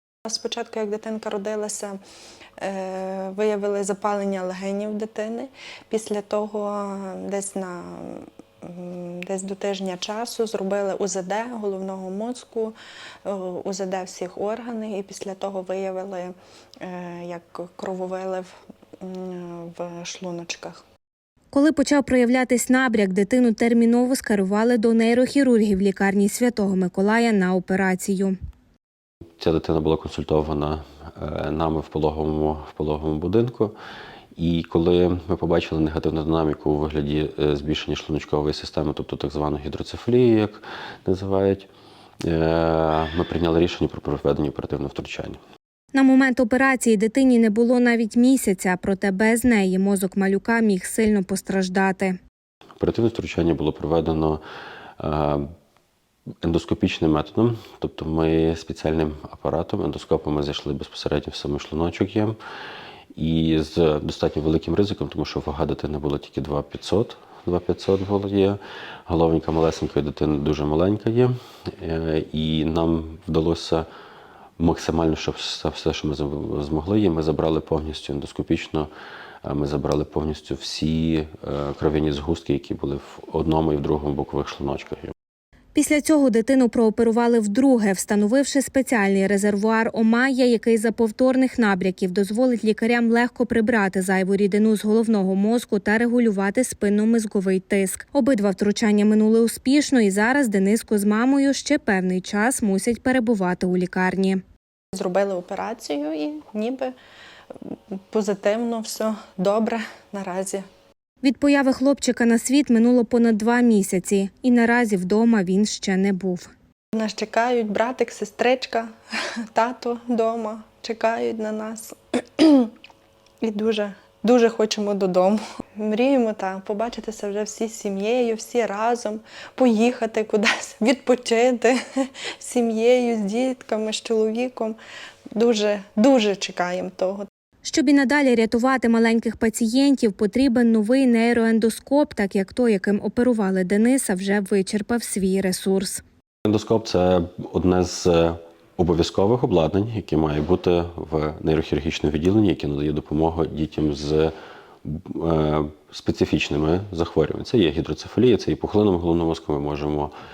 Спочатку, як дитинка родилася, е, виявили запалення легенів дитини. Після того, десь на десь до тижня часу зробили УЗД головного мозку, е, УЗД всіх органів, і після того виявили е, як крововилив в шлуночках. Коли почав проявлятись набряк, дитину терміново скерували до нейрохірургів лікарні Святого Миколая на операцію. Ця дитина була консультована е, нами в пологовому, в пологовому будинку. І коли ми побачили негативну динаміку у вигляді е, збільшення шлуночкової системи, тобто так звану гідроцефалію, як називають, е, ми прийняли рішення про проведення оперативного втручання. На момент операції дитині не було навіть місяця, проте без неї мозок малюка міг сильно постраждати. Оперативне втручання було проведено е, ендоскопічним методом, тобто ми спеціальним апаратом, ендоскопом ми зайшли безпосередньо в самий шлуночок єм. І з достатньо великим ризиком, тому що вага дитини була тільки 2500, 2500 було є. Головенька малесенької дитини дуже маленька є. Е, І нам вдалося максимально, щоб все, що ми змогли, і ми забрали повністю ендоскопічно. е, Ми забрали повністю всі е, кров'яні згустки, які були в одному і в другому бокових шлуночках. Після цього дитину прооперували вдруге, встановивши спеціальний резервуар омая, який за повторних набряків дозволить лікарям легко прибрати зайву рідину з головного мозку та регулювати спинномозговий тиск. Обидва втручання минули успішно, і зараз Дениско з мамою ще певний час мусять перебувати у лікарні. Зробили операцію і ніби позитивно, все добре наразі. Від появи хлопчика на світ минуло понад два місяці, і наразі вдома він ще не був. Нас чекають братик, сестричка, тато вдома, чекають на нас. І дуже, дуже хочемо додому. Мріємо так, побачитися вже всі з сім'єю, всі разом, поїхати кудись, відпочити з сім'єю, з дітками, з чоловіком. Дуже, дуже чекаємо того. Щоб і надалі рятувати маленьких пацієнтів, потрібен новий нейроендоскоп, так як той, яким оперували Дениса, вже вичерпав свій ресурс. Ендоскоп це одне з е, обов'язкових обладнань, яке має бути в нейрохірургічному відділенні, яке надає допомогу дітям з е, специфічними захворюваннями. Це є гідроцефалія, це є пухлина в головному мозку. Ми можемо